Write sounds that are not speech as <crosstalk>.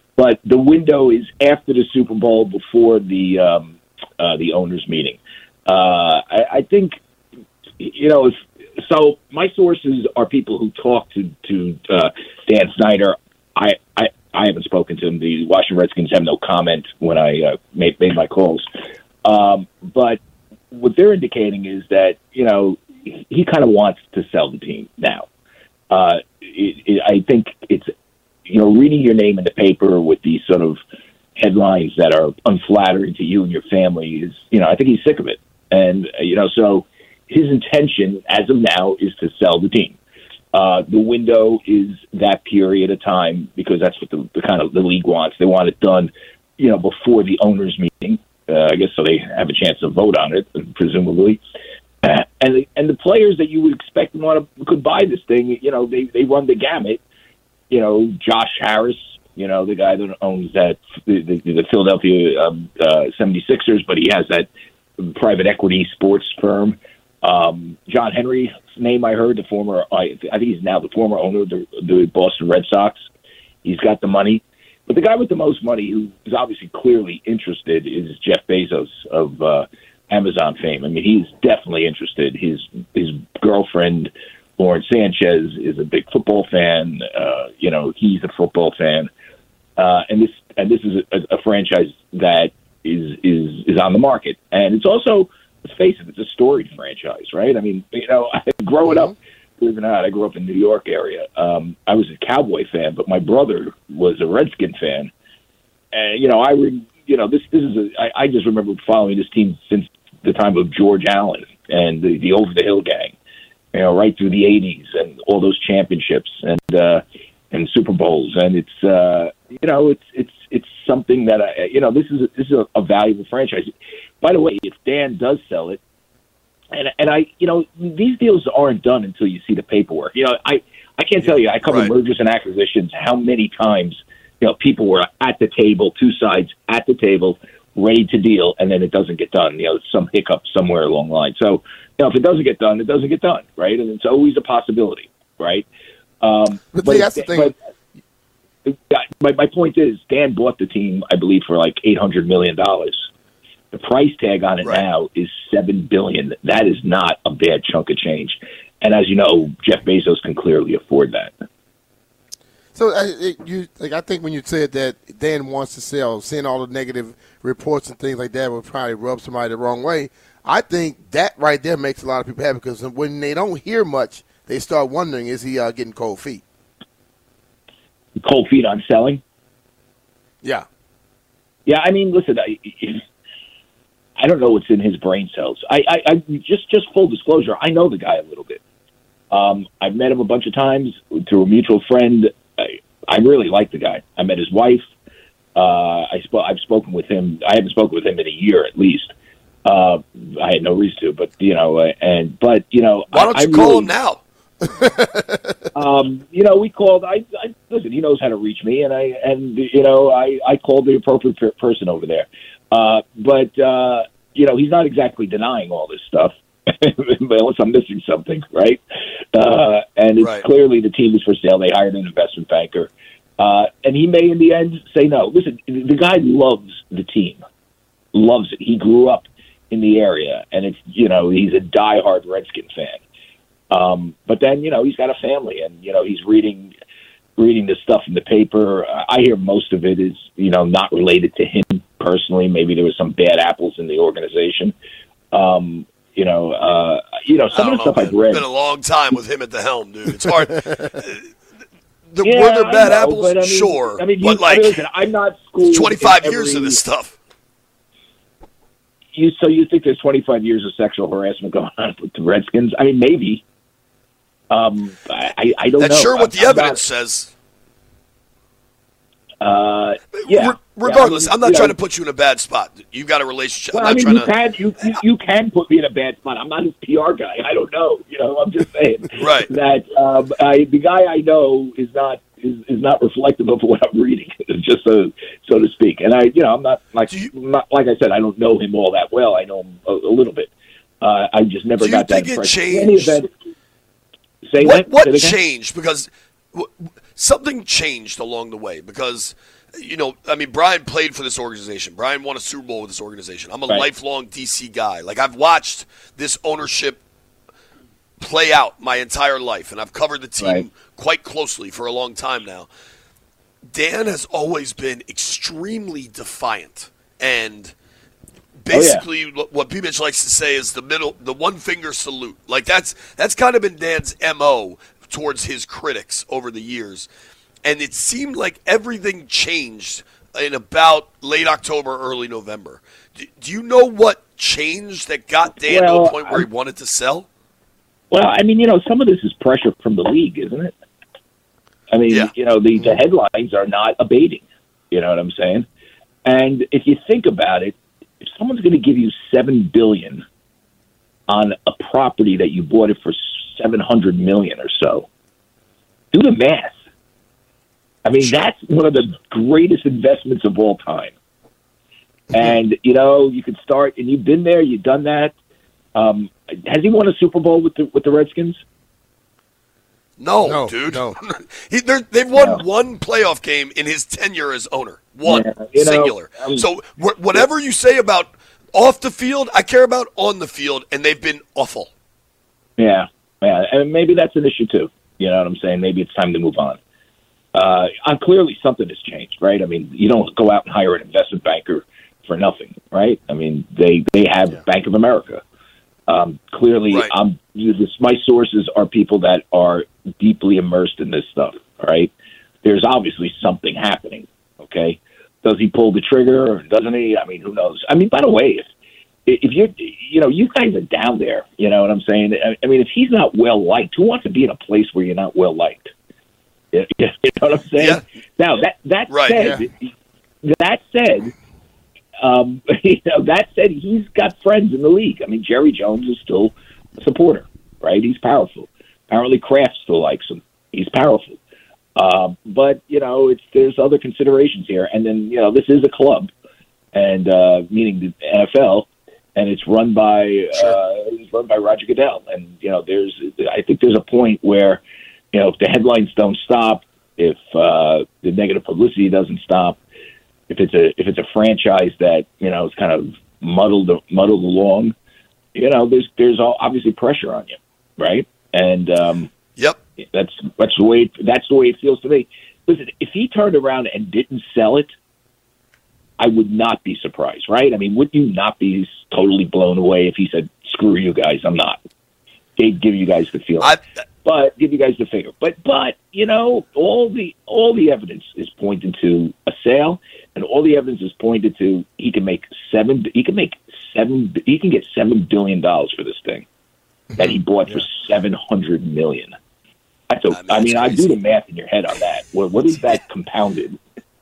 but the window is after the Super Bowl, before the um, uh, the owners' meeting. Uh, I, I think, you know, if, so my sources are people who talk to to uh, Dan Snyder. I, I I haven't spoken to him. The Washington Redskins have no comment when I uh, made made my calls. Um, but what they're indicating is that you know he, he kind of wants to sell the team now. Uh, it, it, I think it's you know reading your name in the paper with these sort of headlines that are unflattering to you and your family is, you know, I think he's sick of it. And, uh, you know, so his intention as of now is to sell the team. Uh, the window is that period of time because that's what the, the kind of the league wants. They want it done, you know, before the owners' meeting. Uh, I guess so they have a chance to vote on it, presumably. <clears throat> And the, and the players that you would expect want to could buy this thing, you know, they they run the gamut. You know, Josh Harris, you know, the guy that owns that the, the, the Philadelphia um, uh, 76ers, but he has that private equity sports firm. Um, John Henry's name I heard, the former, I, I think he's now the former owner of the, the Boston Red Sox. He's got the money. But the guy with the most money, who is obviously clearly interested, is Jeff Bezos of uh, Amazon fame. I mean, he's definitely interested. His his girlfriend, Lauren Sanchez, is a big football fan. Uh, you know, he's a football fan uh, and this and this is a, a franchise that is is is on the market, and it's also let's face it, it's a storied franchise, right? I mean, you know, <laughs> growing up, believe it or not, I grew up in New York area. Um, I was a Cowboy fan, but my brother was a Redskin fan, and you know, I re- you know this this is a, I, I just remember following this team since the time of George Allen and the, the Over the Hill gang, you know, right through the '80s and all those championships, and uh, and Super Bowls, and it's uh, you know it's it's it's something that I you know this is a, this is a, a valuable franchise. By the way, if Dan does sell it, and and I you know these deals aren't done until you see the paperwork. You know I I can't tell you I cover right. mergers and acquisitions how many times you know people were at the table, two sides at the table, ready to deal, and then it doesn't get done. You know some hiccup somewhere along the line. So you know if it doesn't get done, it doesn't get done, right? And it's always a possibility, right? Um, but, but that's the thing. But, my, my point is, Dan bought the team, I believe, for like eight hundred million dollars. The price tag on it right. now is seven billion. That is not a bad chunk of change. And as you know, Jeff Bezos can clearly afford that. So uh, it, you like I think when you said that Dan wants to sell, seeing all the negative reports and things like that would probably rub somebody the wrong way. I think that right there makes a lot of people happy because when they don't hear much, they start wondering, is he uh, getting cold feet? Cold feet on selling? Yeah. Yeah, I mean, listen, I, I don't know what's in his brain cells. I, I, I just just full disclosure, I know the guy a little bit. Um, I've met him a bunch of times through a mutual friend. I, I really like the guy. I met his wife. Uh, I sp- I've spoken with him. I haven't spoken with him in a year at least. Uh, I had no reason to, but you know, uh, and but you know, why don't you I call really, him now? <laughs> um, you know, we called. I, I listen. He knows how to reach me, and I and you know, I I called the appropriate per- person over there. Uh, but uh, you know, he's not exactly denying all this stuff, <laughs> unless I'm missing something, right? Uh, and it's right. clearly the team is for sale. They hired an investment banker, uh, and he may, in the end, say no. Listen, the guy loves the team, loves it. He grew up in the area, and it's you know he's a diehard Redskin fan. Um, but then you know he's got a family, and you know he's reading reading this stuff in the paper. I hear most of it is you know not related to him personally. Maybe there was some bad apples in the organization. Um, you know, uh, you know some of the know, stuff I've read. It's been a long time with him at the helm, dude. It's hard. <laughs> the, yeah, were there bad know, apples? I mean, sure, I mean, but you, like I mean, listen, I'm not schooled. twenty five years every, of this stuff. You so you think there's 25 years of sexual harassment going on with the Redskins? I mean, maybe. Um, I, I don't know. That's know. sure what the I'm evidence not, says. Uh, yeah. Re- regardless, yeah, I mean, I'm not trying know, to put you in a bad spot. You've got a relationship. Well, I'm I mean, trying you to. can you, you you can put me in a bad spot. I'm not his PR guy. I don't know. You know, I'm just saying <laughs> Right. that um, I, the guy I know is not is, is not reflective of what I'm reading, <laughs> just so so to speak. And I, you know, I'm not like you- not like I said, I don't know him all that well. I know him a, a little bit. Uh, I just never got that impression. Any event, say what what changed because w- something changed along the way because you know I mean Brian played for this organization. Brian won a Super Bowl with this organization. I'm a Right. lifelong DC guy. Like I've watched this ownership play out my entire life and I've covered the team Right. quite closely for a long time now. Dan has always been extremely defiant and Oh, basically what B Mitch likes to say is the middle the one finger salute. Like that's that's kind of been Dan's MO towards his critics over the years. And it seemed like everything changed in about late October, early November. Do, do you know what changed that got Dan to Well, a point where he I'm- wanted to sell? Well, I mean, you know, some of this is pressure from the league, isn't it? I mean, Yeah. you know, the, the headlines are not abating. You know what I'm saying? And if you think about it, if someone's going to give you seven billion on a property that you bought it for seven hundred million or so, do the math. I mean, that's one of the greatest investments of all time. And you know, you could start, and you've been there, you've done that. Um, has he won a Super Bowl with the with the Redskins? No, No, dude. no. <laughs> he, they're- they've won No. one playoff game in his tenure as owner. One Yeah, know, singular. um, so wh- whatever you say about off the field, I care about on the field, and they've been awful. Yeah, yeah, and maybe that's an issue too. You know what I'm saying? Maybe it's time to move on. Uh, uh, clearly, something has changed, right? I mean, you don't go out and hire an investment banker for nothing, right? I mean, they they have Bank of America. Um, clearly, Right. I'm you, this, my sources are people that are deeply immersed in this stuff. All right, there's obviously something happening. Okay, does he pull the trigger or doesn't he? I mean, who knows? I mean, by the way, if if you you know you guys are down there, you know what I'm saying. I, I mean, if he's not well liked, who wants to be in a place where you're not well liked? <laughs> You know what I'm saying? Yeah. Now that that Right, said, that said, um, <laughs> you know that said, he's got friends in the league. I mean, Jerry Jones is still a supporter, right? He's powerful. Apparently, Kraft still likes him. He's powerful. Um, but you know, it's there's other considerations here, and then you know, this is a club, and uh, meaning the NFL, and it's run by uh, it's run by Roger Goodell, and you know, there's I think there's a point where, you know, if the headlines don't stop, if uh, the negative publicity doesn't stop, if it's a if it's a franchise that you know is kind of muddled muddled along, you know, there's there's all, obviously pressure on you, right? And um, that's that's the way that's the way it feels to me. Listen, if he turned around and didn't sell it, I would not be surprised, right? I mean, would you not be totally blown away if he said, "Screw you guys, I'm not." They'd give you guys the feeling. I, but give you guys the figure. But but you know, all the all the evidence is pointing to a sale, and all the evidence is pointed to he can make seven. He can make seven. He can get seven billion dollars for this thing that he bought yeah. for seven hundred million. That's a, I mean, I do the math in your head on that. Well, what is that compounded?